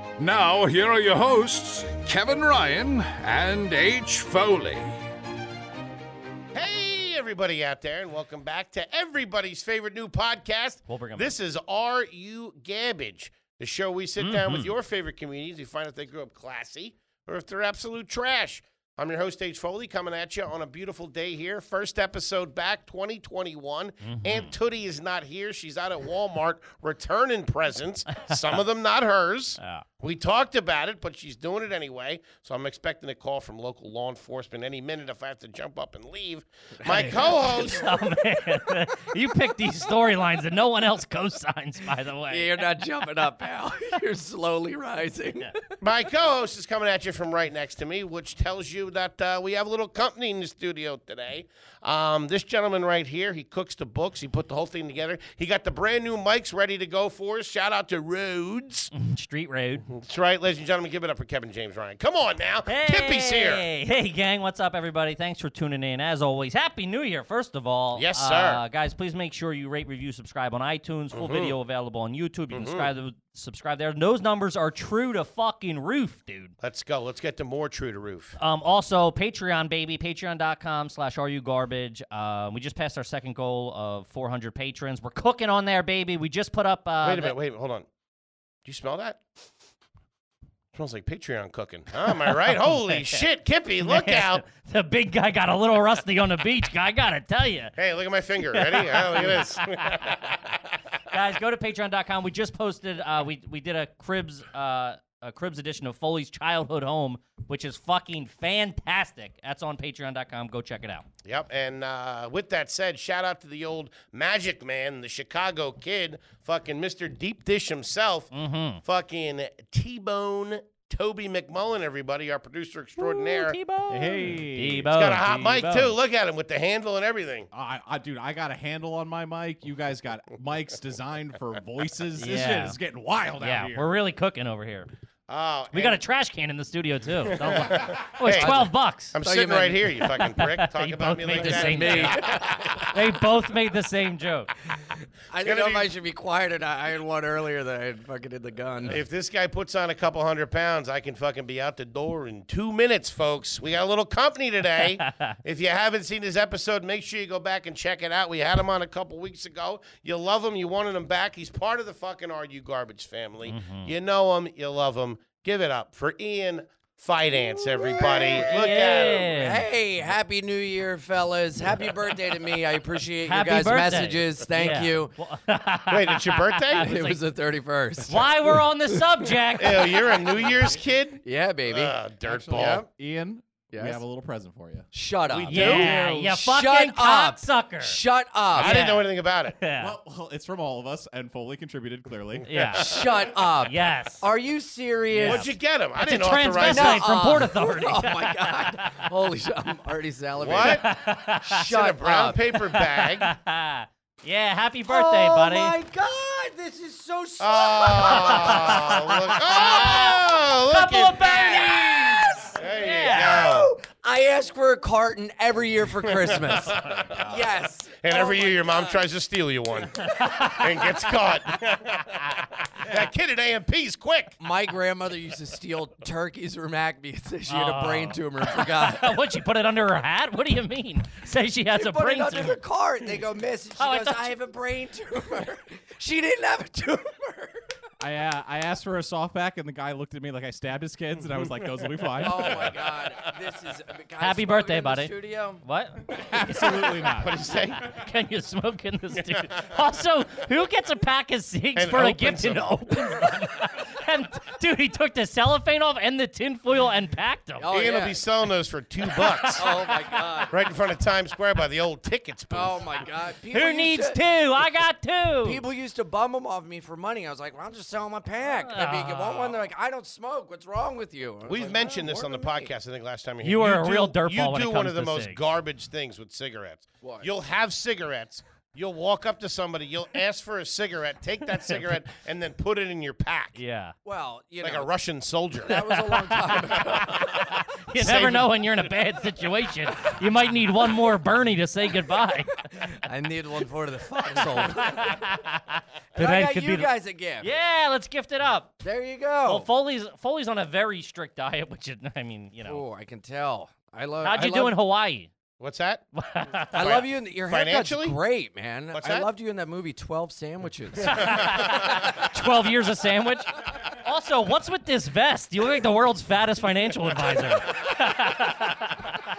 Now, here are your hosts, Kevin Ryan and H. Foley. Hey, everybody out there, and welcome back to everybody's favorite new podcast. We'll bring 'em This is Are You Garbage, the show we sit down Mm-hmm. with your favorite comedians. We find out if they grew up classy or if they're absolute trash. I'm your host, H. Foley, coming at you on a beautiful day here. First episode back, 2021. Mm-hmm. Aunt Tootie is not here. She's out at Walmart returning presents, some of them not hers. Yeah. We talked about it, but she's doing it anyway. So I'm expecting a call from local law enforcement any minute if I have to jump up and leave. My co-host, Oh man, you pick these storylines that no one else co-signs. By the way, You're not jumping up, pal. You're slowly rising. my co-host is coming at you from right next to me, which tells you that uh, we have a little company in the studio today. Um, this gentleman right here, he cooks the books. He put the whole thing together. He got the brand new mics ready to go for us. Shout out to Rhodes. Street Road. That's right, ladies and gentlemen. Give it up for Kevin James Ryan. Come on now, Hey, Kippy's here. Hey, gang, what's up, everybody? Thanks for tuning in. As always, Happy New Year, first of all. Yes, sir. Mm-hmm. Uh, guys, please make sure you rate, review, subscribe on iTunes. Full video available on YouTube. You can subscribe, subscribe there. And Those numbers are true to fucking roof, dude. Let's go. Let's get to more True to Roof. Um, also, Patreon, baby. Patreon.com slash RUGarbage. Um, we just passed our second goal of 400 patrons. We're cooking on there, baby. We just put up. Uh, Wait a the- minute, wait a minute, hold on. Do you smell that? smells like Patreon cooking. Oh, am I right? Holy shit, Kippy, look out. The big guy got a little rusty on the beach. guy, I gotta tell you, Hey, look at my finger. Ready? Oh, look at this. guys, go to Patreon.com. We just posted. Uh, we we did a cribs uh, a cribs edition of Foley's Childhood Home, which is fucking fantastic. That's on Patreon.com. Go check it out. yep, and uh, with that said, shout out to the old magic man, the Chicago kid, fucking Mr. Deep Dish himself, Mm-hmm. fucking T Bone Toby McMullen, everybody, our producer extraordinaire. He's Debo. Debo. got a hot mic, too. Look at him with the handle and everything. I, I, dude, I got a handle on my mic. You guys got mics designed for voices. This Yeah. shit is getting wild out Yeah, here. we're really cooking over here. Oh, We and got a trash can in the studio too. Don't lie. Oh, it's Hey. twelve bucks. I'm Thought you sitting right meant- here, you fucking prick. Talking You about both me made like the that. same joke. they both made the same joke. gonna I didn't know be- if I should be quiet or not. I had one earlier that I had fucking in the gun. If this guy puts on a couple hundred pounds, I can fucking be out the door in two minutes, folks. We got a little company today. if you haven't seen this episode, make sure you go back and check it out. We had him on a couple weeks ago. You love him. You wanted him back. He's part of the fucking RU Garbage family. Mm-hmm. You know him. You love him. Give it up for Ian Finance, everybody. Look at him. Yeah. Hey, happy new year, fellas. Happy birthday to me. I appreciate Happy you guys' birthday. messages. Thank Yeah. you. Wait, it's your birthday? It was the 31st. Why we're on the subject? Ew, you're a New Year's kid? Yeah, baby. Uh, Actually, dirtball. Yep. Ian, we Yes. have a little present for you. Shut up. yeah, you Shut fucking up. cocksucker. Shut I up. didn't know anything about it. yeah. Well, well, it's from all of us, and Foley contributed clearly. yeah. Shut up. yes. Are you serious? What'd you get him? I It's a didn't authorize transvestite. that. From Nuh-uh. Port Authority. oh my god. Holy shit! I'm already salivating. What? It's in Shut a brown up. paper bag. yeah. Happy birthday, oh buddy. my god, this is so slow. Uh, Oh, look, oh, look Couple at of that. babies. There Yeah. you go. I ask for a carton every year for Christmas. yes. And Oh every my year your mom God. tries to steal you one and gets caught. that kid at AMP's quick. My grandmother used to steal turkeys from Acme and said she had Oh. a brain tumor and forgot. what? She put it under her hat? What do you mean? Say she has a Put brain it under tumor. the cart. They go, Miss. And she Oh, I goes, thought I you- have a brain tumor. she didn't have a tumor. I, uh, I asked for a softback, and the guy looked at me like I stabbed his kids, and I was like, "Those will be fine." oh my God. This is. Can I Happy smoke it birthday, in the buddy. Studio. What? Absolutely not. What do you say? Can you smoke in the studio? Also, who gets a pack of cigs And for a opens gift and them. opens them? and dude, he took the cellophane off and the tinfoil and packed them. Oh, Ian will yeah. be selling those for two bucks Oh my God. right in front of Times Square by the old tickets booth. Oh my God. People Who used needs to- two? I got two. People used to bum them off me for money. I was like, well, I'm just selling my pack. I mean, you want one? They're like, I don't smoke. What's wrong with you? I was We've like, mentioned "Well, this more on the than me." podcast. I think last time we You are a real do- dirtball You when do it one comes of the to most cigs. garbage things with cigarettes. What? You'll have cigarettes You'll walk up to somebody, you'll ask for a cigarette, take that cigarette, and then put it in your pack. Yeah. Well, you Like know, a Russian soldier. that was a long time ago. You Save never it. know when you're in a bad situation. You might need one more Bernie to say goodbye. I need one for the foxhole. and I Tonight got could you be the- guys a gift. yeah, let's gift it up. There you Well, Oh. go. Foley's Foley's on a very strict diet, which is, I mean, you know. oh, I can tell. I love. How'd I you love- do in Hawaii? What's that? I love you. In the, your haircut's Financially? great, man. What's I that? loved you in that movie Twelve Sandwiches. 12 years a sandwich? Also, what's with this vest? You look like the world's fattest financial advisor.